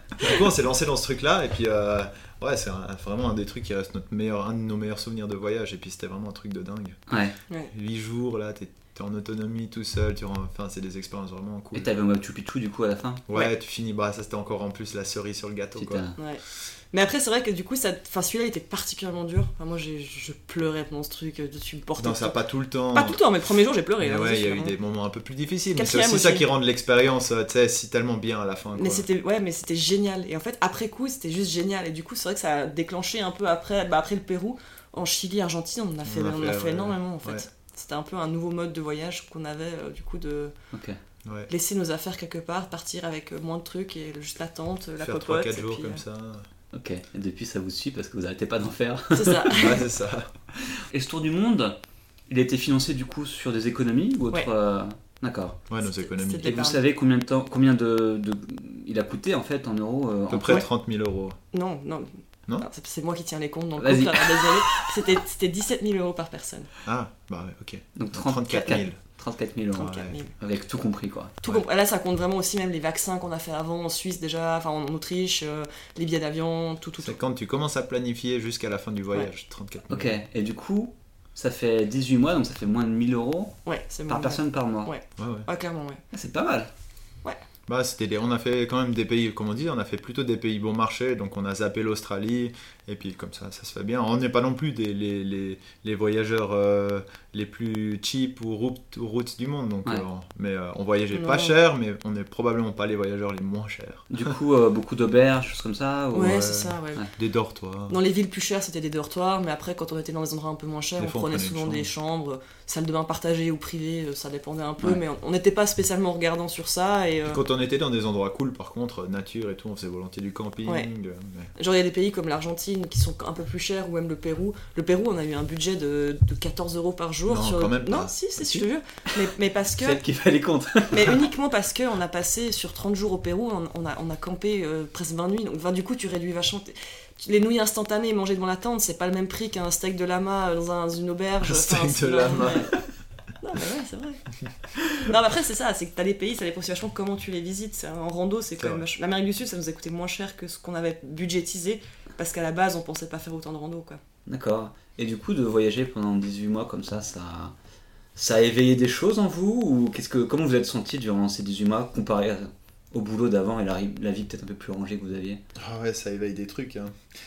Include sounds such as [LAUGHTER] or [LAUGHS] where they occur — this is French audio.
du coup, on s'est lancé dans ce truc-là, et puis euh, ouais, c'est vraiment un des trucs qui reste notre meilleur, un de nos meilleurs souvenirs de voyage, et puis c'était vraiment un truc de dingue. Ouais. 8 jours, là, t'es en autonomie tout seul, tu enfin, c'est des expériences vraiment cool. Et t'avais un Machu Picchu du coup à la fin? Ouais, tu finis, bah ça c'était encore en plus la cerise sur le gâteau quoi. Ouais. Mais après, c'est vrai que du coup, ça... enfin, celui-là était particulièrement dur. Enfin, moi, je pleurais pendant ce truc, je suis porté. Non, ça pas tout le temps. Pas tout le temps, mais le premier jour, j'ai pleuré. Là, ouais, il y a eu des moments un peu plus difficiles. Mais c'est aussi, ça qui rend l'expérience, euh, tu sais, si tellement bien à la fin. Mais c'était, ouais, mais c'était génial. Et en fait, après coup, c'était juste génial. Et du coup, c'est vrai que ça a déclenché un peu après, bah, après le Pérou, en Chili, Argentine, on en a fait, on a fait, énormément en fait. C'était un peu un nouveau mode de voyage qu'on avait, euh, du coup, de. Laisser nos affaires quelque part, partir avec euh, moins de trucs et juste la tente, la Faire popote. 3-4 jours comme ça. Ok, et depuis ça vous suit parce que vous n'arrêtez pas d'en faire. C'est ça. [LAUGHS] ouais, c'est ça. Et ce tour du monde, il a été financé du coup sur des économies ou autre euh, D'accord. Ouais, nos économies. Et vous savez combien de temps, combien de, de, il a coûté en fait en euros euh, À peu près 30 000 euros. Non, non. Non C'est moi qui tiens les comptes couple, désolé. C'était 17 000 euros par personne. Ah, bah ouais, ok. Donc 34 000. 34 000 euros. Avec tout compris, quoi. Tout compris. Là, ça compte vraiment aussi même les vaccins qu'on a fait avant en Suisse déjà, enfin en Autriche, euh, les billets d'avion, tout, tout. C'est quand tu commences à planifier jusqu'à la fin du voyage, 34 000 Ok, et du coup, ça fait 18 mois, donc ça fait moins de 1000 euros ouais, par personne par mois. Ouais, ouais, ouais. Ah, clairement, ouais. Ah, c'est pas mal. Ouais. Bah, c'était on a fait quand même des pays, comme on dit, on a fait plutôt des pays bon marché, donc on a zappé l'Australie, et puis comme ça, ça se fait bien. On n'est pas non plus des, les, les, les voyageurs euh, les plus cheap ou routes, du monde, donc, euh, mais euh, on voyageait pas cher, mais on n'est probablement pas les voyageurs les moins chers. Du coup, beaucoup d'auberges, choses comme ça Ouais, c'est ça, ouais. Des dortoirs. Dans les villes plus chères, c'était des dortoirs, mais après, quand on était dans des endroits un peu moins chers, on prenait souvent des chambres, salles de bain partagées ou privées, ça dépendait un peu, mais on n'était pas spécialement regardant sur ça. Et, Quand on était dans des endroits cool, par contre, nature et tout, on faisait volontiers du camping. Genre, il y a des pays comme l'Argentine qui sont un peu plus chers, ou même le Pérou. Le Pérou, on a eu un budget de, de 14 euros par jour. Non, sur... quand même non si, c'est, si. je te jure. Mais, mais parce que. Celle qui fait les comptes. [LAUGHS] mais uniquement parce qu'on a passé sur 30 jours au Pérou, on, a, on a campé euh, presque 20 nuits. Donc, enfin, du coup, tu réduis vachement. Les nouilles instantanées mangées devant la tente, c'est pas le même prix qu'un steak de lama dans, un, une auberge. Un steak de lama. [LAUGHS] Non, bah ouais, c'est vrai. non, mais après, c'est ça, c'est que t'as les pays, ça dépend aussi vachement comment tu les visites. En rando, c'est quand même. L'Amérique du Sud, ça nous a coûté moins cher que ce qu'on avait budgétisé, parce qu'à la base, on pensait pas faire autant de rando, quoi. D'accord. Et du coup, de voyager pendant 18 mois comme ça, ça. Ça a éveillé des choses en vous ou qu'est-ce que comment vous êtes senti durant ces 18 mois comparé au boulot d'avant et la, la vie peut-être un peu plus rangée que vous aviez? Ah ouais, ça éveille des trucs. Hein